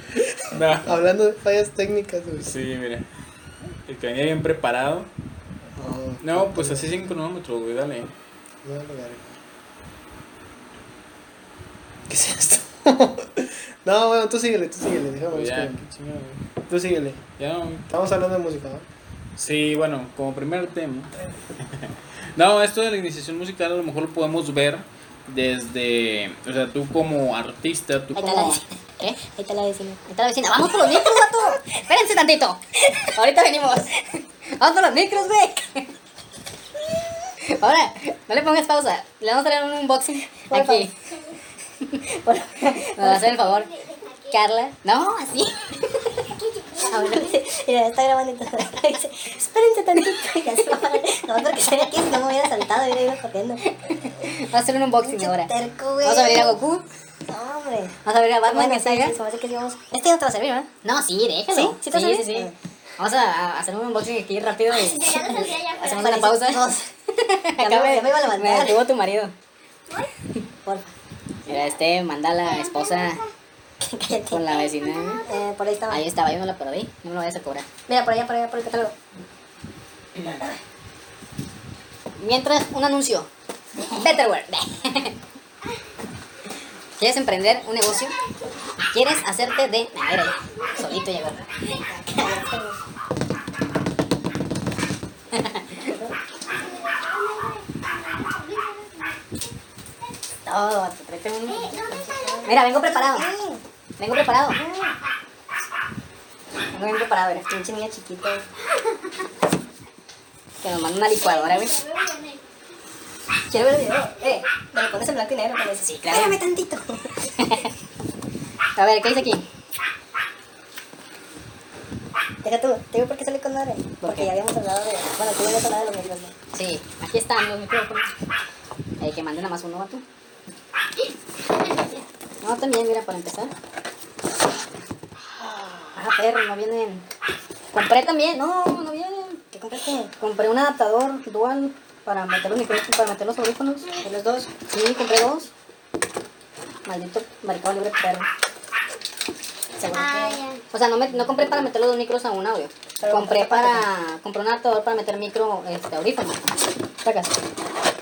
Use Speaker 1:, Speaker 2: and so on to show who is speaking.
Speaker 1: no.
Speaker 2: Hablando de fallas técnicas, güey.
Speaker 1: Sí, mira. El que venía bien preparado. No, pues así sin cronómetro, güey, dale.
Speaker 2: No, la verga. ¿Qué es esto? no, bueno, tú síguele, tú síguele, déjame
Speaker 1: Pues ya,
Speaker 2: buscar.
Speaker 1: qué chingado, güey.
Speaker 2: Tú síguele.
Speaker 1: Ya no,
Speaker 2: Estamos hablando de música, ¿no?
Speaker 1: Sí, bueno, como primer tema. No, esto de la iniciación musical a lo mejor lo podemos ver desde, o sea, tú como artista, tú
Speaker 3: Ahí está la
Speaker 1: como...
Speaker 3: vecina. ¿Eh? Ahí está la vecina. Ahí está la vecina. Vamos por los micros, vato. Espérense tantito. Ahorita venimos. Vamos por los micros, güey. Ahora, no le pongas pausa. Le vamos a hacer un unboxing aquí. Por- Me va a hacer el favor. Carla. No, así. Ahora,
Speaker 4: Mira, está grabando entonces. Dice, Espérense tantito. Y así va a parar. Lo otro que sale aquí si no me hubiera saltado, hubiera ido corriendo.
Speaker 3: vamos a hacer un unboxing
Speaker 4: Pinche
Speaker 3: ahora.
Speaker 4: terco, güey.
Speaker 3: Vamos a abrir a Goku.
Speaker 4: No, hombre.
Speaker 3: Vamos a abrir a Batman
Speaker 4: Bueno,
Speaker 3: que
Speaker 4: sí,
Speaker 3: salga.
Speaker 4: sí, se me hace que sí vamos- Este no te va a servir, ¿verdad?
Speaker 3: No, sí, déjalo.
Speaker 4: ¿Sí? ¿Sí te Ah.
Speaker 3: sí, sí,
Speaker 4: sirve?
Speaker 3: sí. Vamos a, a hacer un unboxing aquí rápido y hacemos una
Speaker 4: Dice,
Speaker 3: pausa.
Speaker 4: Dos. Ya
Speaker 3: Acá
Speaker 4: me- ya me iba a levantar.
Speaker 3: derribó tu marido.
Speaker 4: Porfa.
Speaker 3: Mira, este manda a la esposa
Speaker 4: Cállate.
Speaker 3: con la vecina.
Speaker 4: Eh, por ahí estaba.
Speaker 3: Ahí estaba, yo no la perdí. No me lo vayas a cobrar.
Speaker 4: Mira, por allá, por allá, por el catálogo.
Speaker 3: Mientras, un anuncio. Betterware. ¿Quieres emprender un negocio? ¿Quieres hacerte de... Ah, mira, ya. solito llegó. Todo, vato, tráete un- Mira, vengo preparado. Vengo preparado. Vengo bien preparado, mira.
Speaker 4: Pinche niña chiquita.
Speaker 3: Que nos manda una licuadora, güey.
Speaker 4: Quiero ver el video. Eh, me lo pones en blanco y negro. pero dices,
Speaker 3: Sí, claro.
Speaker 4: Espérame tantito.
Speaker 3: A ver, ¿qué dice aquí?
Speaker 4: Deja tú. Te digo por qué sale con madre. Porque
Speaker 3: qué?
Speaker 4: ya habíamos hablado de... Bueno, tú ya habías hablado de los micros, ¿no?
Speaker 3: Sí, aquí están los micrófonos. Eh, que manden nada más uno, vato. No, también, mira, para empezar. Ah, perro, no vienen. Compré también, no, no vienen.
Speaker 4: ¿Qué compraste?
Speaker 3: Compré un adaptador dual para meter los micrófonos, para meter los audífonos.
Speaker 4: ¿De los dos?
Speaker 3: Sí, compré dos. Maldito mercado libre perro. Seguro que-
Speaker 4: Ah,
Speaker 3: O sea, no, me- no compré para meter los dos micros a un audio.
Speaker 4: Pero
Speaker 3: compré
Speaker 4: compraste para
Speaker 3: para. Compré un adaptador para meter micro este, audífono. Sacas.